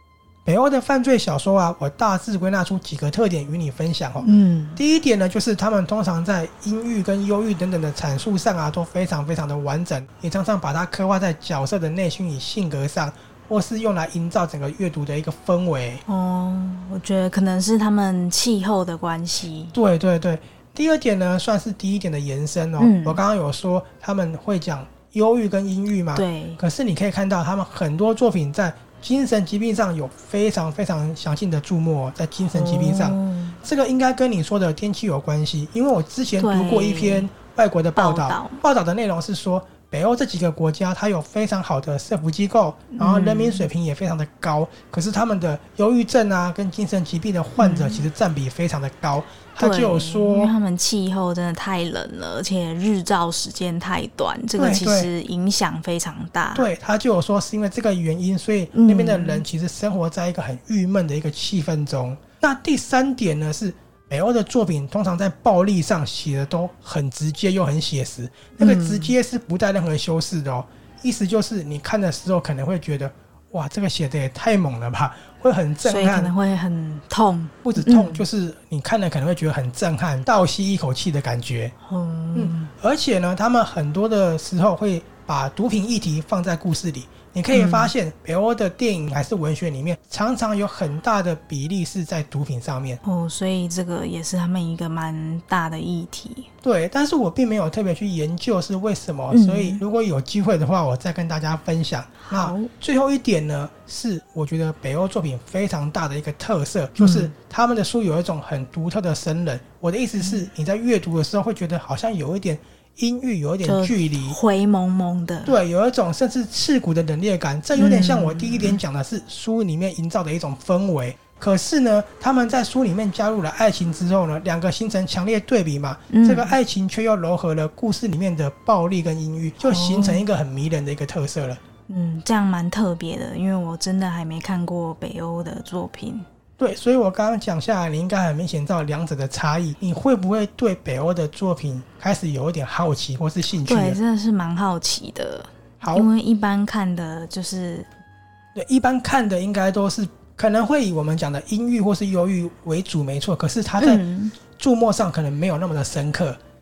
北欧的犯罪小说啊，我大致归纳出几个特点与你分享哦。嗯，第一点呢，就是他们通常在阴郁跟忧郁等等的阐述上啊，都非常非常的完整，也常常把它刻画在角色的内心与性格上，或是用来营造整个阅读的一个氛围。哦，我觉得可能是他们气候的关系。对对对，第二点呢，算是第一点的延伸哦。嗯我刚刚有说他们会讲忧郁跟阴郁嘛，对，可是你可以看到他们很多作品在精神疾病上有非常非常详尽的注目、哦，在精神疾病上。哦这个应该跟你说的天气有关系，因为我之前读过一篇对外国的报道，报道报道的内容是说，北欧这几个国家它有非常好的社福机构，然后嗯人民水平也非常的高，可是他们的忧郁症啊跟精神疾病的患者其实占比非常的高，他就有嗯对因说。为他们气候真的太冷了，而且日照时间太短，这个对其对实影响非常大。，对，他就有说是因为这个原因，所以那边的人其实生活在一个很郁闷的一个气氛中。那第三点呢是，北欧的作品通常在暴力上写的都很直接又很写实，那个直接是不带任何修饰的哦。意思就是你看的时候可能会觉得，哇，这个写的也太猛了吧，会很震所以可撼能，会很痛。不止痛，嗯就是你看了可能会觉得很震撼，倒吸一口气的感觉。嗯，而且呢，他们很多的时候会把毒品议题放在故事里。你可以嗯发现，北欧的电影还是文学里面，常常有很大的比例是在毒品上面。哦，所以这个也是他们一个蛮大的议题。对，但是我并没有特别去研究是为什么，嗯所以如果有机会的话，我再跟大家分享。那好最后一点呢，是我觉得北欧作品非常大的一个特嗯色，就是他嗯们的书有一种很独特的生冷。我的意思是，你在阅读的时候会觉得好像有一点阴郁有一点就距离，灰蒙蒙的，对，有一种甚至刺骨的冷冽感，这有点像我第一点讲的是书里面营造的一种氛围。可是呢，他们在书里面加入了爱情之后呢，两个形成强烈对比嘛。嗯这个爱情却又柔合了故事里面的暴力跟阴郁，就形成一个很迷人的一个特色了。嗯，这样蛮特别的，因为我真的还没看过北欧的作品。对，所以我刚刚讲下来，你应该很明显知道两者的差异。你会不会对北欧的作品开始有一点好奇或是兴趣呢？对，真的是蛮好奇的，好，因为一般看的就是对，一般看的应该都是可能会以我们讲的阴郁或是忧郁为主，没错。可是他在嗯，注墨上可能没有那么的深刻。